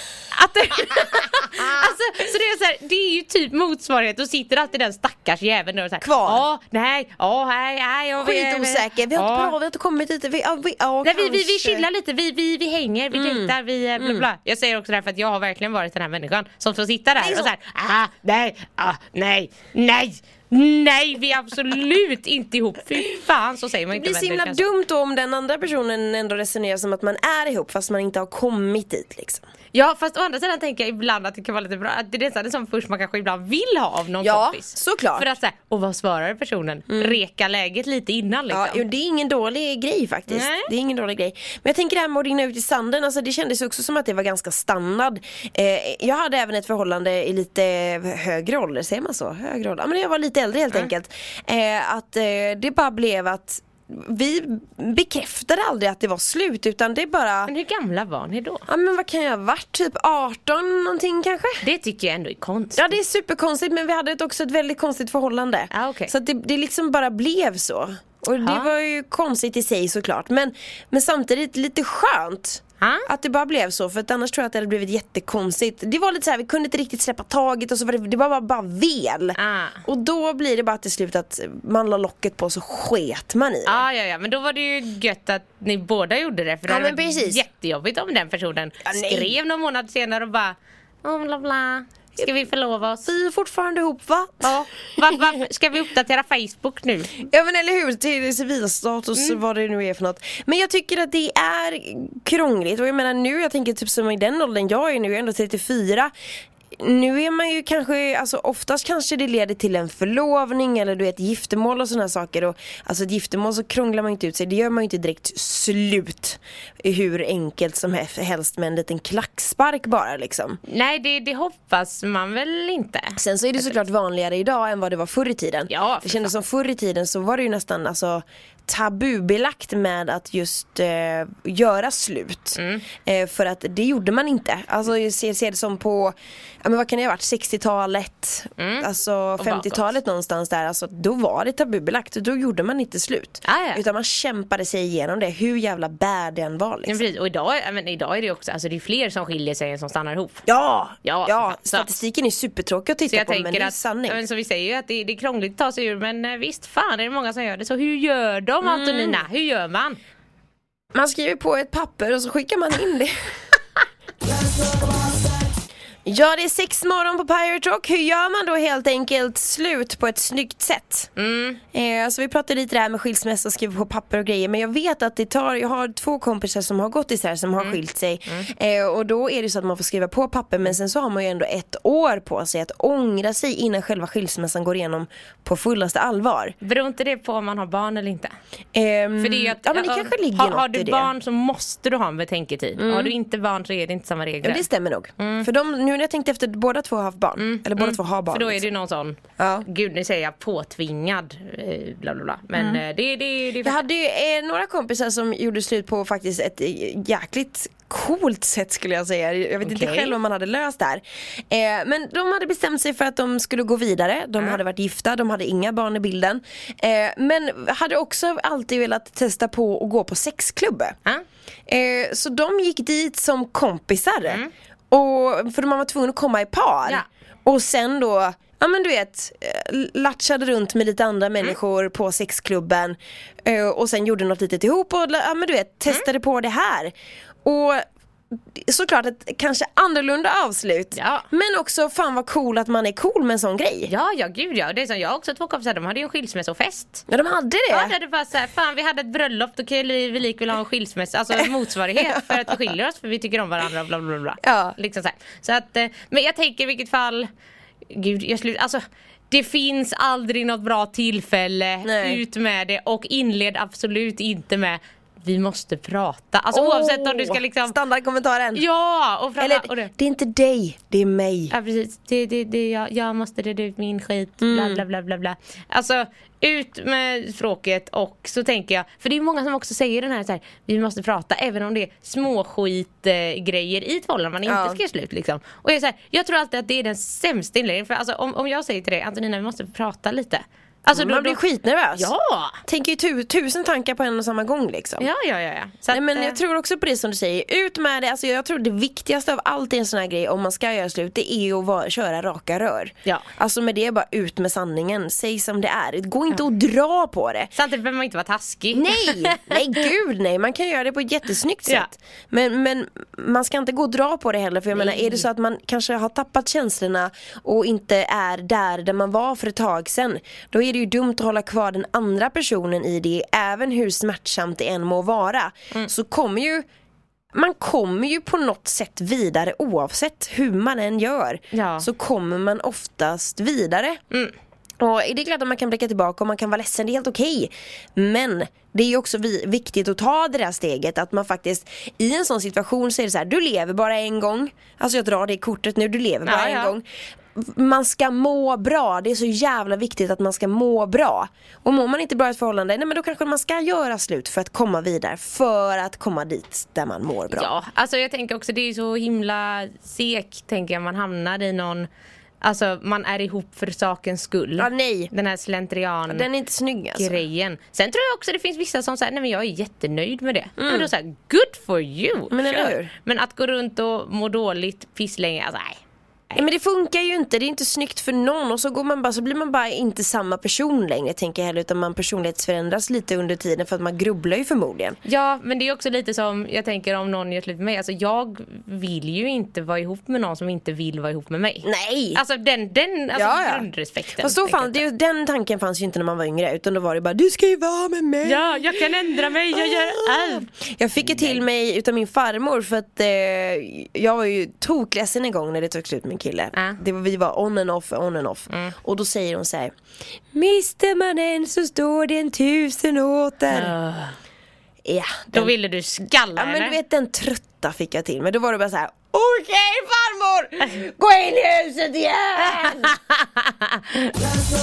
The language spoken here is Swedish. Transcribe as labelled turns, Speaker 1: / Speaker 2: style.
Speaker 1: Att det, alltså, så det är så här, det är ju typ motsvarighet, då sitter alltid den stackars jäveln där och såhär
Speaker 2: Kvar.
Speaker 1: Ja, nej, ja, nej, nej, jag vet-
Speaker 2: Skitosäker, vi har
Speaker 1: Ja.
Speaker 2: inte bra, vi har inte kommit dit. Vi, ja, vi, ja,
Speaker 1: Nej, vi, vi, vi
Speaker 2: kanske. Mm.
Speaker 1: chillar lite, vi, vi, vi hänger, vi dejtar, vi eh, bla bla. Jag säger också det här för att jag har verkligen varit den här människan som får sitta där
Speaker 2: Det är
Speaker 1: och
Speaker 2: så.
Speaker 1: såhär, ah, nej, ah, nej, nej, nej, vi är absolut inte ihop. Fy fan så säger man
Speaker 2: Det
Speaker 1: inte.
Speaker 2: blir så
Speaker 1: men
Speaker 2: himla
Speaker 1: kan-
Speaker 2: dumt då om den andra personen ändå resonerar som att man är ihop fast man inte har kommit dit liksom.
Speaker 1: Ja fast å andra sidan tänker jag ibland att det kan vara lite bra, att det är nästan det som först man kanske ibland vill ha av någon
Speaker 2: Ja,
Speaker 1: kompis.
Speaker 2: såklart. Mm.
Speaker 1: För att såhär, och vad svarar personen? Reka läget lite innan liksom.
Speaker 2: Ja, jo, det är ingen dålig grej faktiskt.
Speaker 1: Nej.
Speaker 2: Det är ingen dålig grej. Men jag tänker det här med att rinna ut i sanden, alltså det kändes också som att det var ganska standard. Eh, jag hade även ett förhållande i lite högre ålder, säger man så? Högre ålder. Ja, men jag var lite äldre helt enkelt. Eh, att eh, det bara blev att vi bekräftade aldrig att det var slut utan det bara,
Speaker 1: Men hur gamla var ni då?
Speaker 2: ja men vad kan jag ha varit, typ 18 någonting kanske?
Speaker 1: Det tycker jag ändå är konstigt.
Speaker 2: Ja det är superkonstigt men vi hade ett, också ett väldigt konstigt förhållande.
Speaker 1: Ah, okej. Ah.
Speaker 2: Så att det, det liksom bara blev så. Och det
Speaker 1: Ja.
Speaker 2: var ju konstigt i sig såklart men, men samtidigt lite skönt.
Speaker 1: Ja.
Speaker 2: Att det bara blev så för att annars tror jag att det hade blivit jättekonstigt. Det var lite så här, vi kunde inte riktigt släppa taget och så var det, det var bara, bara vel.
Speaker 1: Ah.
Speaker 2: Och då blir det bara till slut att man la locket på och så sket man i det.
Speaker 1: Ja, ja, ja, men då var det ju gött att ni båda gjorde det för det
Speaker 2: Ja,
Speaker 1: hade
Speaker 2: men
Speaker 1: varit
Speaker 2: precis.
Speaker 1: jättejobbigt om den personen
Speaker 2: nej.
Speaker 1: skrev någon månad senare och bara oh, bla bla, ska vi förlova oss?
Speaker 2: Vi är fortfarande ihop va?
Speaker 1: Ja, va, va, ska vi uppdatera Facebook nu?
Speaker 2: Ja men eller hur, till civilstatus vad det nu är för något. Men jag tycker att det är krångligt och jag menar nu, jag tänker typ som i den åldern jag är nu, jag är ändå 34. Nu är man ju kanske, alltså oftast kanske det leder till en förlovning eller du vet giftermål och sådana saker. Och, alltså ett giftermål så krånglar man ju inte ut sig, det gör man ju inte direkt slut hur enkelt som he- helst med en liten klackspark bara liksom.
Speaker 1: Nej, det, det hoppas man väl inte.
Speaker 2: Sen så är det såklart vanligare idag än vad det var förr i tiden.
Speaker 1: Ja, för
Speaker 2: det kändes som förr i tiden så var det ju nästan alltså, tabubelagt med att just eh, göra slut.
Speaker 1: Mm.
Speaker 2: Eh, för att det gjorde man inte. Alltså jag ser, ser det som på, ja, men vad kan det ha varit, 60-talet, alltså
Speaker 1: Mm. bakåt.
Speaker 2: 50-talet någonstans där. Alltså, då var det tabubelagt, då gjorde man inte slut.
Speaker 1: Ah, ja.
Speaker 2: Utan man kämpade sig igenom det, hur jävla bad den var
Speaker 1: Men
Speaker 2: liksom.
Speaker 1: precis, och idag, ja, men idag är det ju också, alltså det är fler som skiljer sig än som stannar ihop.
Speaker 2: Ja!
Speaker 1: Ja,
Speaker 2: ja,
Speaker 1: för fan. Så-
Speaker 2: statistiken är supertråkig att
Speaker 1: Så
Speaker 2: titta
Speaker 1: jag
Speaker 2: på men det
Speaker 1: tänker
Speaker 2: är
Speaker 1: att,
Speaker 2: sanning.
Speaker 1: ja, men som vi säger ju att det, det är krångligt att ta sig ur men eh, visst fan är det många som gör det. Så hur gör de Antonina?
Speaker 2: Mm.
Speaker 1: Hur gör man?
Speaker 2: Man skriver på ett papper och så skickar man in det. Ja, det är sex morgon på Pirate Rock. Hur gör man då helt enkelt slut på ett snyggt sätt?
Speaker 1: Mm.
Speaker 2: Eh, så vi pratade lite det här med skilsmässa och skriva på papper och grejer. Men jag vet att det tar, jag har två kompisar som har gått isär som har
Speaker 1: Mm.
Speaker 2: skilt sig. Eh, och då är det så att man får skriva på papper men sen så har man ju ändå ett år på sig att ångra sig innan själva skilsmässan går igenom på fullaste allvar.
Speaker 1: Beror inte det på om man har barn eller inte?
Speaker 2: Ehm,
Speaker 1: För det är ju att,
Speaker 2: ja men det
Speaker 1: ja,
Speaker 2: kanske ligger
Speaker 1: har,
Speaker 2: något
Speaker 1: har
Speaker 2: i
Speaker 1: du
Speaker 2: det. Mm.
Speaker 1: barn så måste du ha en betänketid. Har du inte barn så är det inte samma
Speaker 2: Ja,
Speaker 1: regler.
Speaker 2: det stämmer nog. För de, nu nu när jag tänkte efter, båda två har haft barn. Eller båda två har barn.
Speaker 1: Mm. För då är
Speaker 2: liksom.
Speaker 1: det ju någon sån,
Speaker 2: Ja.
Speaker 1: gud nu säger jag påtvingad, eh, bla bla bla. Men eh, det, det, det,
Speaker 2: Mm. Jag hade ju eh, några kompisar som gjorde slut på faktiskt ett eh, jäkligt coolt sätt skulle jag säga. Jag vet inte
Speaker 1: Okej.
Speaker 2: själv om man hade löst det här. Eh, men de hade bestämt sig för att de skulle gå vidare. De hade varit gifta, de hade inga barn i bilden. Eh, men hade också alltid velat testa på att gå på sexklubb.
Speaker 1: Ja.
Speaker 2: Eh, så de gick dit som kompisar. Och, för man var tvungen att komma i par.
Speaker 1: Mm. Ja.
Speaker 2: Och sen då, ja men du vet, eh, latchade runt med lite andra
Speaker 1: Mm.
Speaker 2: människor på sexklubben. eh, Och sen gjorde något litet ihop och ja men du vet,
Speaker 1: Mm.
Speaker 2: testade på det här. Och såklart ett kanske annorlunda avslut.
Speaker 1: Ja.
Speaker 2: Men också fan vad cool att man är cool med en sån grej.
Speaker 1: Ja, ja gud ja. Det är som jag har också två kompisar, de hade ju en skilsmässofest.
Speaker 2: Ja de hade det.
Speaker 1: Ja, det hade bara såhär, fan vi hade ett bröllop, då kan ju li- vi lika väl ha en skilsmässa, alltså en motsvarighet för att vi skiljer oss för vi tycker om varandra bla bla bla.
Speaker 2: Ja.
Speaker 1: Liksom så här. så att, eh, men jag tänker i vilket fall, gud jag slut, alltså det finns aldrig något bra tillfälle,
Speaker 2: Nej.
Speaker 1: ut med det och inled absolut inte med vi måste prata. Alltså
Speaker 2: Åh,
Speaker 1: oavsett om du ska liksom
Speaker 2: Standardkommentaren.
Speaker 1: Ja! Och framför, och
Speaker 2: Eller,
Speaker 1: det.
Speaker 2: det är inte dig, det är mig.
Speaker 1: Ja precis, det, det, det, jag, jag måste reda ut min skit, bla
Speaker 2: Mm.
Speaker 1: bla bla bla bla. Alltså ut med språket och så tänker jag, för det är många som också säger den här, så här vi måste prata även om det är småskit eh, grejer i ett förhållande man inte
Speaker 2: Ja.
Speaker 1: ska göra slut liksom. Och jag, är så här, jag tror alltid att det är den sämsta inledningen, för alltså, om, om jag säger till dig Antonina vi måste prata lite. Alltså,
Speaker 2: Man blir skitnervös.
Speaker 1: Ja!
Speaker 2: Tänker ju tu- tusen tankar på en och samma gång liksom.
Speaker 1: Ja ja ja. ja. Så
Speaker 2: Nej,
Speaker 1: att,
Speaker 2: men
Speaker 1: eh,
Speaker 2: jag tror också på det som du säger, ut med det. Alltså, jag tror det viktigaste av allt i en sån här grej om man ska göra slut det är att vara, köra raka rör.
Speaker 1: Ja.
Speaker 2: Alltså med det bara ut med sanningen, säg som det är. Gå inte och dra på det.
Speaker 1: Samtidigt behöver man inte vara taskig.
Speaker 2: Nej, nej gud nej. Man kan göra det på ett jättesnyggt
Speaker 1: Ja.
Speaker 2: sätt. Men, men man ska inte gå och dra på det heller. För jag menar,
Speaker 1: Nej.
Speaker 2: är det så att man kanske har tappat känslorna och inte är där, där man var för ett tag sedan. Då är det ju dumt att hålla kvar den andra personen i det. Även hur smärtsamt det än må vara.
Speaker 1: Mm.
Speaker 2: Så kommer ju man kommer ju på något sätt vidare oavsett hur man än gör.
Speaker 1: Ja.
Speaker 2: Så kommer man oftast vidare. Och det är klart att man kan blicka tillbaka och man kan vara ledsen, det är helt okej. Men det är ju också vi- viktigt att ta det där steget att man faktiskt i en sån situation så är det så här, du lever bara en gång. Alltså jag drar det kortet nu, du lever bara
Speaker 1: Ja,
Speaker 2: en
Speaker 1: ja.
Speaker 2: gång. Man ska må bra, det är så jävla viktigt att man ska må bra. Och mår man inte bra i ett förhållande, nej men då kanske man ska göra slut för att komma vidare. För att komma dit där man mår bra.
Speaker 1: Ja, alltså jag tänker också det är så himla sek tänker jag man hamnar i någon Alltså man är ihop för sakens skull.
Speaker 2: Ja, nej.
Speaker 1: Den här slentrian
Speaker 2: Den är inte snygg alltså. Mm.
Speaker 1: grejen. Sen tror jag också det finns vissa som säger nej men jag är jättenöjd med det. Men då säger good for you!
Speaker 2: Men eller
Speaker 1: Kör.
Speaker 2: hur?
Speaker 1: Men att gå runt och må dåligt pisslänge, alltså nej.
Speaker 2: Nej, men det funkar ju inte, det är inte snyggt för någon och så, går man bara, så blir man bara inte samma person längre tänker jag heller utan man personlighetsförändras lite under tiden för att man grubblar ju förmodligen.
Speaker 1: Ja men det är också lite som, jag tänker om någon gör slut med mig, alltså jag vill ju inte vara ihop med någon som inte vill vara ihop med mig.
Speaker 2: Nej!
Speaker 1: Alltså den, den alltså
Speaker 2: Ja, ja.
Speaker 1: grundrespekten.
Speaker 2: Fast då
Speaker 1: tänker jag.
Speaker 2: fan, det, den tanken fanns ju inte när man var yngre utan då var det bara du ska ju vara med mig.
Speaker 1: Ja, jag kan ändra mig, jag gör allt.
Speaker 2: Jag fick ju till mig utav min farmor för att eh, jag var ju tokledsen en gång när det tog slut med min kille.
Speaker 1: Ja.
Speaker 2: Det var, vi var on and off, on and off. Och då säger hon så här. Mister man en så står det en tusen åter. Ja,
Speaker 1: Då
Speaker 2: den-
Speaker 1: ville du skalla
Speaker 2: Ja men
Speaker 1: henne.
Speaker 2: du vet den trötta fick jag till men då var det bara så här. Okej farmor! Gå in i huset igen!